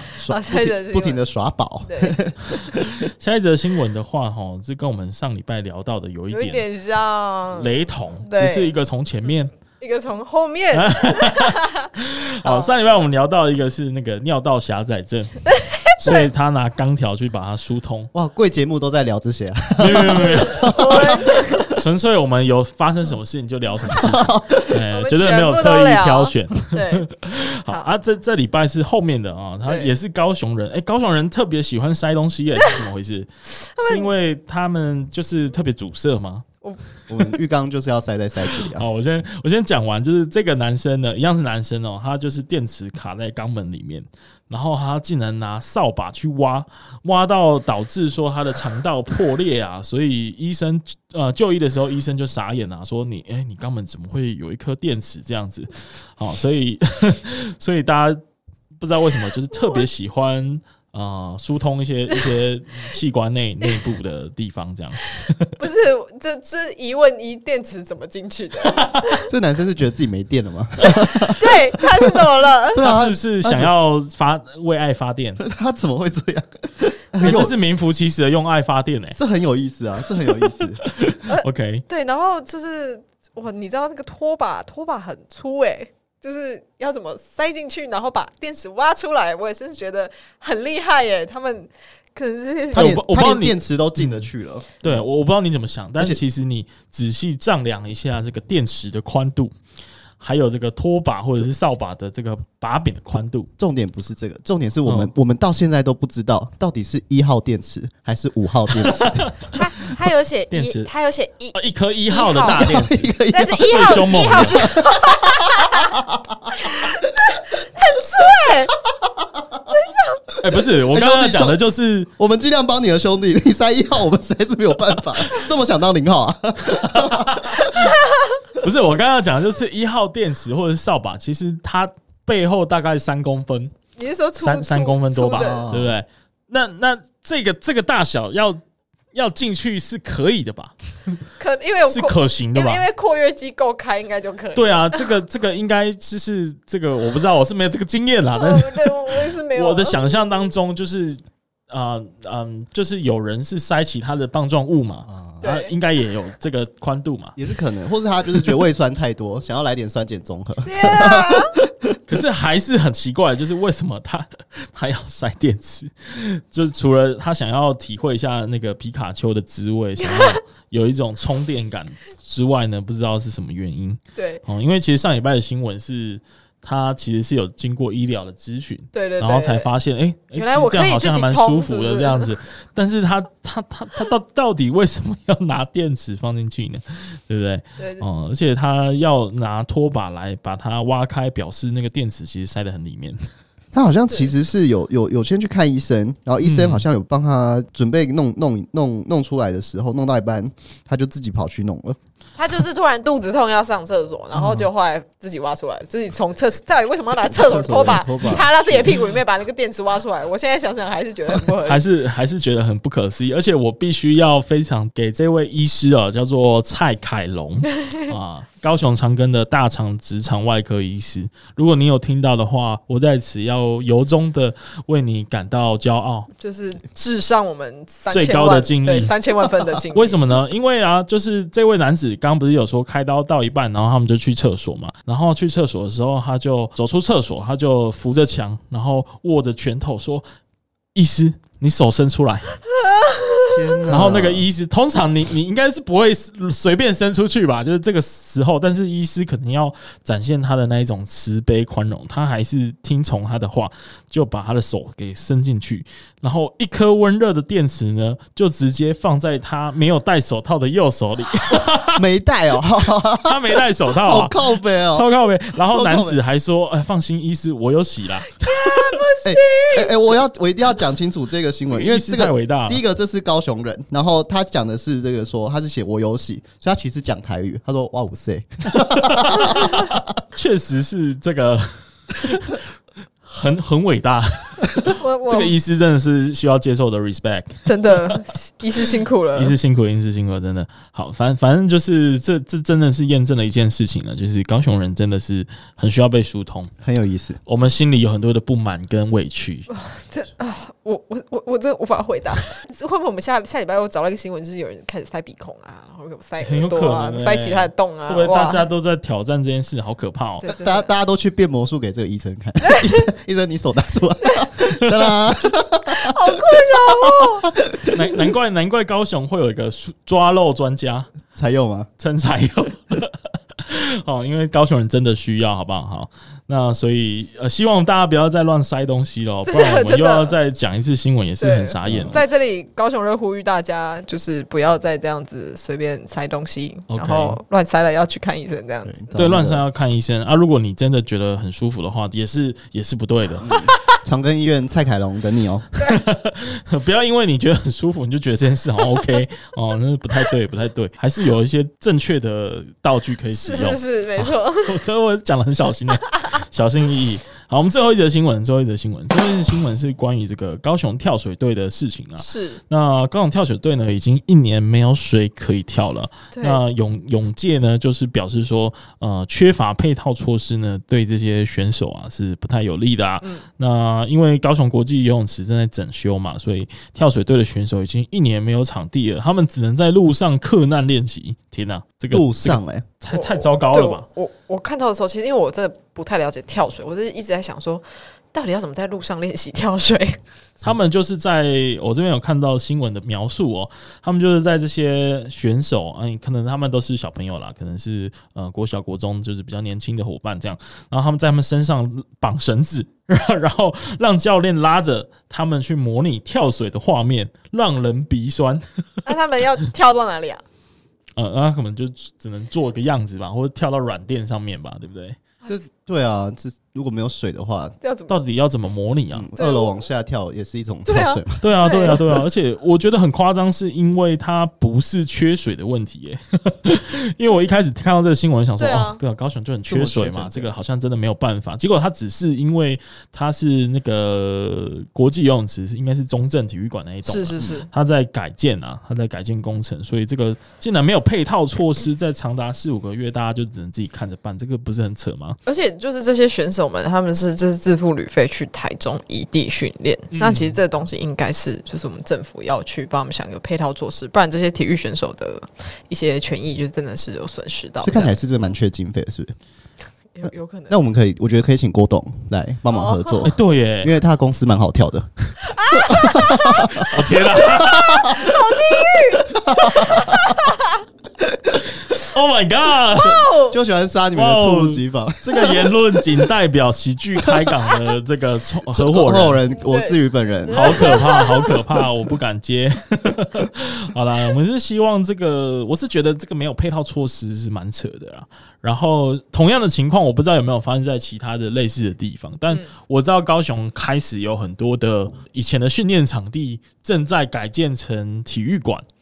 耍啊下一个是不停的耍 宝，对，下一则新闻的话，哈，这跟我们上礼拜聊到的有一有一点点像雷同，对只是一个从前面一个从后面，哦，好上礼拜我们聊到一个是那个尿道狭窄 症，所以他拿钢条去把它疏通。哇，贵节目都在聊这些啊。 没有没有没有没有，我们 纯粹我们有发生什么事情就聊什么事情，哎我，们绝对没有全部都刻意聊挑选。对好好啊，这这礼拜是后面的啊，他对也是高雄人，哎，高雄人特别喜欢塞东西耶，哎是怎么回事？是因为他们就是特别阻塞吗？我们浴缸就是要塞在塞子里啊。好，我先我先讲完，就是这个男生呢，一样是男生哦，他就是电池卡在肛门里面，然后他竟然拿扫把去挖，挖到导致说他的肠道破裂啊，所以医生呃就医的时候，医生就傻眼啊，说你哎、你肛门怎么会有一颗电池这样子？ 好，所以所以大家不知道为什么就是特别喜欢。呃疏通一些一些器官内内部的地方，这样。不是，这这疑问一电池怎么进去的？ 这男生是觉得自己没电了吗？ 对，他是怎么了？ 对啊他是不是想要发为爱发电？他怎么会这样？欸 很有这是名副其实的用爱发电哎、这很有意思啊，这很有意 思。呃 OK，对，然后就是我，你知道那个拖把，拖把很粗诶、就是要怎么塞进去，然后把电池挖出来，我也是觉得很厉害耶、他们可能这些他他有连哎我我他帮连你嗯电池都进得去了，嗯对我我不知道你怎么想，但而是且其实你仔细丈量一下这个电池的宽度，还有这个拖把或者是扫把的这个把柄的宽度，重点不是这个，重点是我们、嗯我们到现在都不知道到底是一号电池还是五号电池，他他有写电池一，他有写一，呃，一颗一号的大电池，一但个是最一号凶猛一的 号是很粗哎、 哎、不是，我刚刚讲的就是我们尽量帮你的兄弟，你塞一号，我们实在是没有办法。这么想当零号啊？不是我刚刚讲的就是一号电池或者是扫把，其实它背后大概三公分，你是说粗三三粗公分多粗吧，的对不对？那那这个这个大小要要进去是可以的吧？可因为我是扩可行的因吧为？因为括约肌够开，应该就可 以。对啊，这个这个应该就是这个我不知道，我是没有这个经 验啦，但呃，是对，我我也是没有。我的想象当中就是。啊、嗯，就是有人是塞其他的棒状物嘛，对啊，应该也有这个宽度嘛。也是可能，或是他就是觉得胃酸太多，想要来点酸碱综合。 可是还是很奇怪，就是为什么他他要塞电池？就是除了他想要体会一下那个皮卡丘的滋味，想要有一种充电感之外呢，不知道是什么原因对哦。因为其实上礼拜的新闻是，他其实是有经过医疗的咨询，对对，然后对才发现，哎、诶原来我其实这样好像还蛮舒服可以自己通是的不是这样子。但是他他他他到到底为什么要拿电池放进去呢？对不对？对对哦、而且他要拿拖把来把它挖开，表示那个电池其实塞得很里面。他好像其实是有有有先去看医生，然后医生好像有帮他准备弄弄弄弄出来的时候，弄到一半他就自己跑去弄了。他就是突然肚子痛要上厕所，嗯然后就后来自己挖出来，自己从厕所到底为什么要拿厕所拖把嗯厕所的拖把插到自己的屁股里面把那个电池挖出来？我现在想想还是觉得很不合理。还是还是觉得很不可思议。而且我必须要非常给这位医师啊，叫做蔡凯龙啊，高雄长庚的大肠直肠外科医师。如果你有听到的话，我在此要由衷的为你感到骄傲。就是致上我们三最千高万的敬意对三千万分的敬意。为什么呢？因为啊，就是这位男子刚刚不是有说开刀到一半，然后他们就去厕所嘛，然后去厕所的时候，他就走出厕所，他就扶着墙，然后握着拳头说：“医师，你手伸出来。”天哪！然后那个医师，通常你你应该是不会随便伸出去吧，就是这个时候。但是医师可能要展现他的那一种慈悲宽容，他还是听从他的话，就把他的手给伸进去，然后一颗温热的电池呢，就直接放在他没有戴手套的右手 里，没带哦，他没戴手套好啊。靠背哦。超靠呗，然后超靠北男子还说：“哎，放心，医师，我有洗啦。哎哎、哎我要我一定要讲清楚这个新闻，因为医师这太个伟大了第一个这是高雄人，然后他讲的是这个说他是写我有喜，所以他其实讲台语，他说哇五塞，确实是这个 很很伟大。我我这个医师真的是需要接受的 respect。” 真的医师辛苦了医。师辛苦，医师辛苦，真的好。反反正就是这这真的是验证了一件事情了，就是高雄人真的是很需要被疏通。很有意思。我们心里有很多的不满跟委屈，我我我我真的无法回答， 会不会我们下下礼拜我找到一个新闻，就是有人开始塞鼻孔啊，然后有塞很有耳朵啊可，能欸塞其他的洞啊，会不会大哇家都在挑战这件事？好可怕哦！对对对大家大家都去变魔术给这个医生看， 医生医生你手拿出来， 当啊啦，好困扰哦。难难怪难怪高雄会有一个疏抓漏专家才有吗？陈才佑。 哦，因为高雄人真的需要，好不好？好，那所以呃，希望大家不要再乱塞东西了哦，真不的然我们真又的要再讲一次新闻，也是很傻眼哦。在这里，高雄人呼吁大家，就是不要再这样子随便塞东西 OK 然后乱塞了要去看医生这样子。对，乱上要看医生啊！如果你真的觉得很舒服的话，也是也是不对的。长庚医院蔡凯龙等你哦。嗯 不要因为你觉得很舒服，你就觉得这件事好像 OK 哦，那不太对，不太对，还是有一些正确的道具可以使是用。 啊是是，没错。我所以我讲的很小心的，小心翼翼。好，我们最后一则新闻，最后一则新闻，最后一则新闻是关于这个高雄跳水队的事情啊。是那高雄跳水队呢，已经一年没有水可以跳了。对，那泳泳界呢，就是表示说，呃，缺乏配套措施呢，对这些选手啊是不太有利的啊。嗯那因为高雄国际游泳池正在整修嘛，所以跳水队的选手已经一年没有场地了，他们只能在路上克难练习。天哪、这个路这个上哎、太太糟糕了吧？对我我我看到的时候，其实因为我真的不太了解跳水，我就是一直在想说，到底要怎么在路上练习跳水？ 他们就是在我这边有看到新闻的描述哦，他们就是在这些选手，嗯，可能他们都是小朋友啦，可能是呃国小国中，就是比较年轻的伙伴这样，然后他们在他们身上绑绳子， 然后让教练拉着他们去模拟跳水的画面，让人鼻酸。 那他们要跳到哪里啊？呃，那可能就只能做个样子吧，或者跳到软垫上面吧，对不对？这对啊，这如果没有水的话，要怎么？到底要怎么模拟啊？嗯，对二楼我往下跳也是一种对跳啊水嘛。对啊，对对啊，对啊，而且我觉得很夸张，是因为它不是缺水的问题耶、 因为我一开始看到这个新闻，想说、对啊哦，对啊，高雄就很缺水这么缺嘛，水这个好像真的没有办法。结果它只是因为它是那个国际游泳池，是应该是中正体育馆那一栋、啊，是是是，它在改建啊，它在改建工程，所以这个竟然没有配套措施，在长达四五个月，大家就只能自己看着办，这个不是很扯吗？而且就是这些选手们，他们是就是自付旅费去台中异地训练。嗯那其实这东西应该是就是我们政府要去帮我们想一个配套措施，不然这些体育选手的一些权益就真的是有损失到所以这看样，起来是真的蛮缺经费的，是不是？有有可能那。我们可以，我觉得可以请郭董来帮忙合作哎、，对耶因，为他公司蛮好跳的。我天哪，好地狱！Oh my god！就喜欢杀你们的猝不及防。这个言论仅代表喜剧开港的这个 创合伙合人，人我自己本人，好可怕，好可怕，我不敢接。 好啦，我们是希望这个，我是觉得这个没有配套措施是蛮扯的啦。然后同样的情况，我不知道有没有发生在其他的类似的地方，但我知道高雄开始有很多的以前的训练场地正在改建成体育馆。